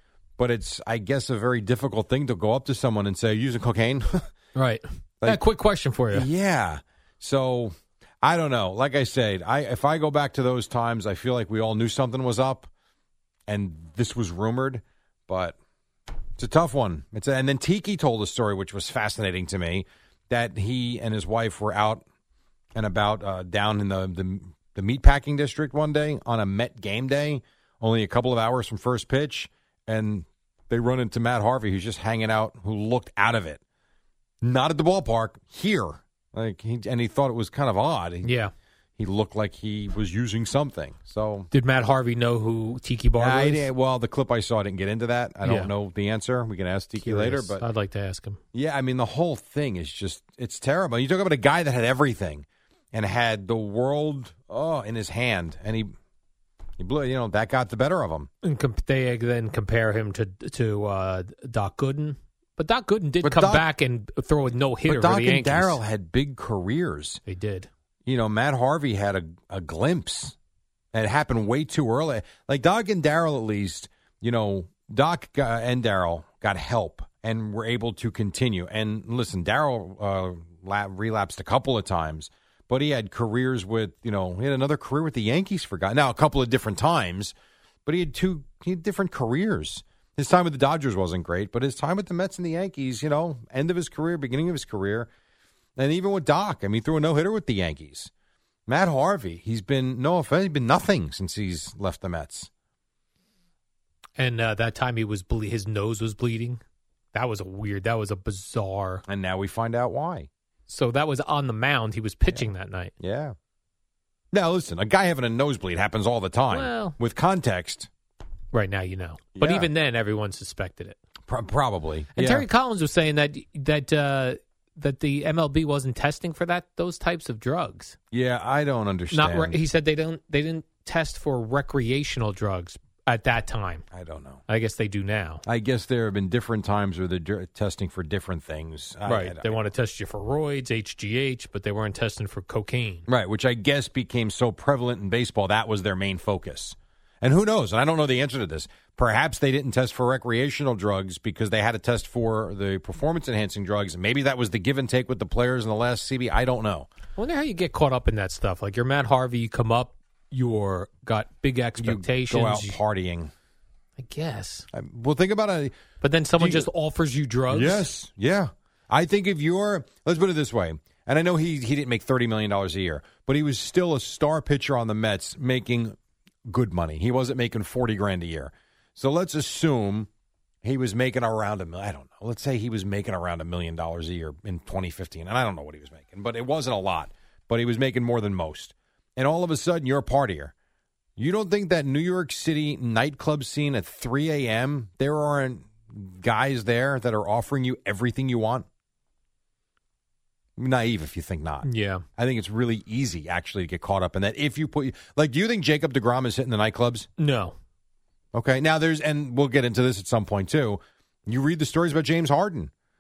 but it's, I guess, a very difficult thing to go up to someone and say, using cocaine? Right. Like- yeah, quick question for you. Yeah. So I don't know. Like I said, I if I go back to those times, I feel like we all knew something was up, and this was rumored, but it's a tough one. It's a, and then Tiki told a story which was fascinating to me that he and his wife were out and about uh, down in the the, the meatpacking district one day on a Met game day, only a couple of hours from first pitch, and they run into Matt Harvey who's just hanging out, who looked out of it not at the ballpark here like he, and he thought it was kind of odd he, Yeah. he looked like he was using something so Did Matt Harvey know who Tiki Bar I was? didn't- well the clip i saw I didn't get into that i don't Yeah. know the answer we can ask tiki later Curious. but I'd like to ask him. yeah i mean the whole thing is just it's terrible you talk about a guy that had everything and had the world oh in his hand and he he blew you know that got the better of him And com- they then compare him to to uh, Doc Gooden, but Doc Gooden did But come Doc- back and throw a no hitter but doc for the and Yankees. daryl had big careers they did. you know, Matt Harvey had a, a glimpse and it happened way too early. Like Doc and Daryl, at least, you know, Doc uh, and Daryl got help and were able to continue. And listen, Daryl uh, la- relapsed a couple of times, but he had careers with, you know, he had another career with the Yankees for God. Now, a couple of different times, but he had two he had different careers. His time with the Dodgers wasn't great, but his time with the Mets and the Yankees, you know, end of his career, beginning of his career, and even with Doc, I mean, he threw a no hitter with the Yankees. Matt Harvey, he's been no offense, he's been nothing since he's left the Mets. And uh, that time he was ble- his nose was bleeding. That was a weird. That was a bizarre. And now we find out why. So that was on the mound. He was pitching that night. Yeah. Now listen, a guy having a nosebleed happens all the time. Well- With context, Right now, you know. But Yeah. even then, everyone suspected it. pro- probably. And Yeah. Terry Collins was saying that that uh, that the MLB wasn't testing for that those types of drugs. yeah, I don't understand. Not re- he said they don't they didn't test for recreational drugs at that time. I don't know. I guess they do now. I guess there have been different times where they're dr- testing for different things. I- I- they want to test you for roids, HGH, but they weren't testing for cocaine. Right, which I guess became so prevalent in baseball that was their main focus. And who knows? And I don't know the answer to this. Perhaps they didn't test for recreational drugs because they had to test for the performance enhancing drugs. Maybe that was the give and take with the players in the last CB. I don't know. I wonder how you get caught up in that stuff. Like you're Matt Harvey, you come up, you're got big expectations. You go out partying. I guess, I- Well, think about it. but then someone you- just offers you drugs. Yes, yeah. I think if you're, let's put it this way, and I know he he didn't make thirty million dollars a year, but he was still a star pitcher on the Mets, making good money. He wasn't making forty grand a year. So let's assume he was making around a mil- I don't know. Let's say he was making around a million dollars a year in 2015, and I don't know what he was making, but it wasn't a lot. But he was making more than most. And all of a sudden, you're a partier. You don't think that New York City nightclub scene at 3 a.m. there aren't guys there that are offering you everything you want? Naive if you think not. Yeah. I think it's really easy actually to get caught up in that. If you put, like, do you think Jacob Degrom is hitting the nightclubs? No. Okay. Now there's, and we'll get into this at some point too. You read the stories about James Harden.